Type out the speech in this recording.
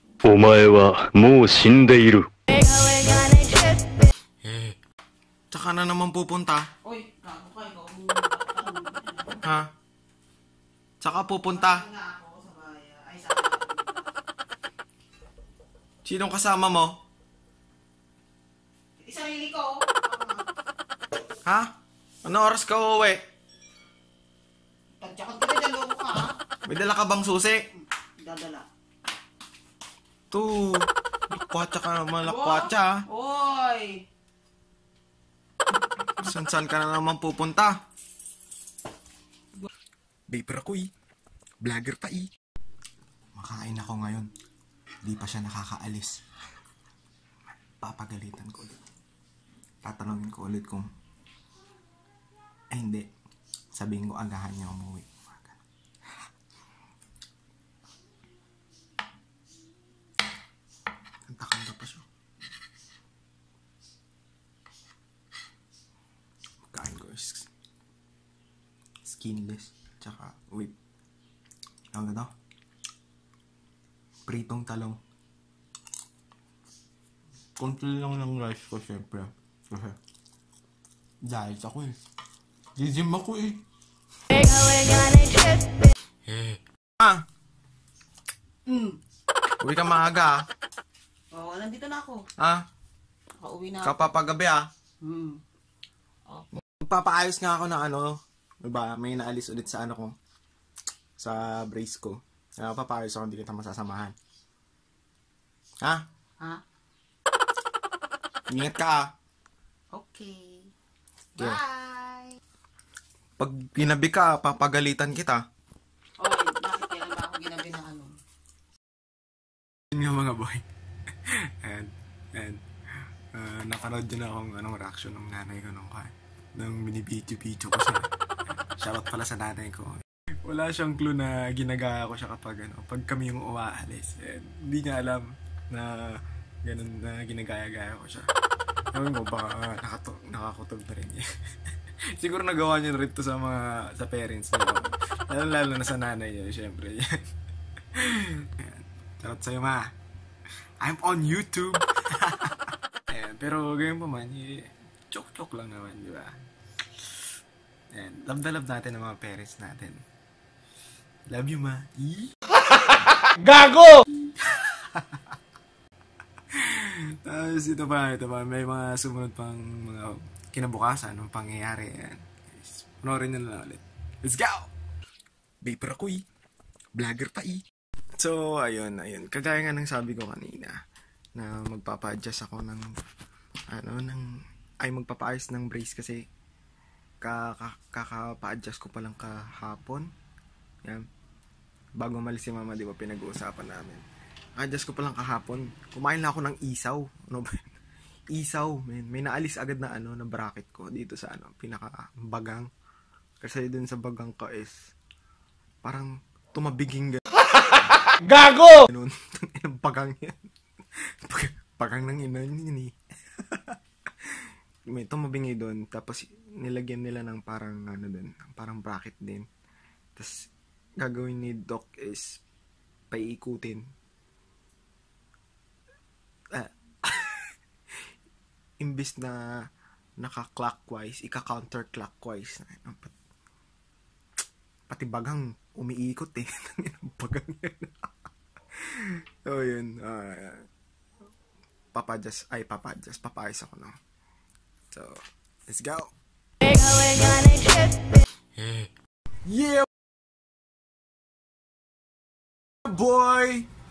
お前はもう死んでいる。Eh, tsaka na naman pupunta? Uy, gago ka, ikaw. Ha? Tsaka pupunta? Na Sinong kasama mo? Isarili ko. Ha? Ano oras ka uuwi? Tadya ka dyan, ka. May dala ka bang susi? Mm, dadala. Tu. Lakwatsa ka naman, lakwatsa. Uy! San-san ka na naman pupunta? Vapor ako eh. Vlogger pa eh. Makain ako ngayon. Di pa siya nakakaalis. Papagalitan ko ulit. Tatanungin ko ulit kung... Ay hindi. Sabihin ko agahan niya umuwi. Mga ganun. Kanta-kanta pa siya. Kain ko is skinless tsaka with ano na? Pritong talong. Konti lang ng rice ko syempre. Kasi diet ako eh. Gym ako eh. Eh ah! Hmm. uwi ka maaga Oo, nandito na ako. ah ah Kauwi na ako. kapapagabi ah. Hmm. Magpapaayos nga ako ng ano, diba, may naalis ulit sa ano ko, sa brace ko. Kaya papaayos ako, hindi kita masasamahan. Ha? Ha? Ingat ka ah. Okay. Bye! Pag ginabi ka, papagalitan kita. Oy, bakit kailan ba ako ginabi ng ano? Yun nga mga boy. and, and, uh, napanood yun akong anong reaction ng nanay ko nung, nung binibidyo-video ko siya. Shoutout pala sa nanay ko. Wala siyang clue na ginagaya ko siya kapag ano, pag kami yung uaalis. And, hindi niya alam na ganun na ginagaya-gaya ko siya. Ewan ko, baka uh, nakato, nakakutob na rin niya. Siguro nagawa niya rin to sa mga, sa parents niya. Lalo, lalo na sa nanay niya, syempre. Ayan. Charot sa'yo, ma. I'm on YouTube. Ayan, pero ganyan pa man, eh, Joke-joke lang naman, di ba? And love na love natin ang mga parents natin. Love you, ma. Ih! Tapos ito pa, ito pa. May mga sumunod pang mga kinabukasan ng pangyayari. Yan. Guys, Panoorin nyo na lang ulit. Let's go! Vapor ako eh. Vlogger pa eh. So, ayun, ayun. Kagaya nga ng sabi ko kanina, na magpapa-adjust ako ng, ano, ng, ay magpapa-ayos ng brace kasi kaka, kakapa-adjust ko pa lang kahapon. Yan. Bago malis si mama, di ba, pinag-uusapan namin. Adjust ko pa lang kahapon. Kumain lang ako ng isaw. Ano ba? Isaw, man. May naalis agad na ano, na bracket ko dito sa ano, pinaka bagang. Kasi dun sa bagang ko is parang tumabiging gan- Gago! ganun. Ang bagang yan. Bagang ng ina yun eh. May tumabingi doon. Tapos nilagyan nila ng parang ano doon. Parang bracket din. Tapos gagawin ni Doc is paiikutin. Ah. imbis na naka-clockwise, ika-counter-clockwise. Pat- Pati bagang umiikot eh. Ang bagang yan. so, yun. Uh, papadyas, ay papadyas, papayas ako no. So, let's go. Yeah! Boy!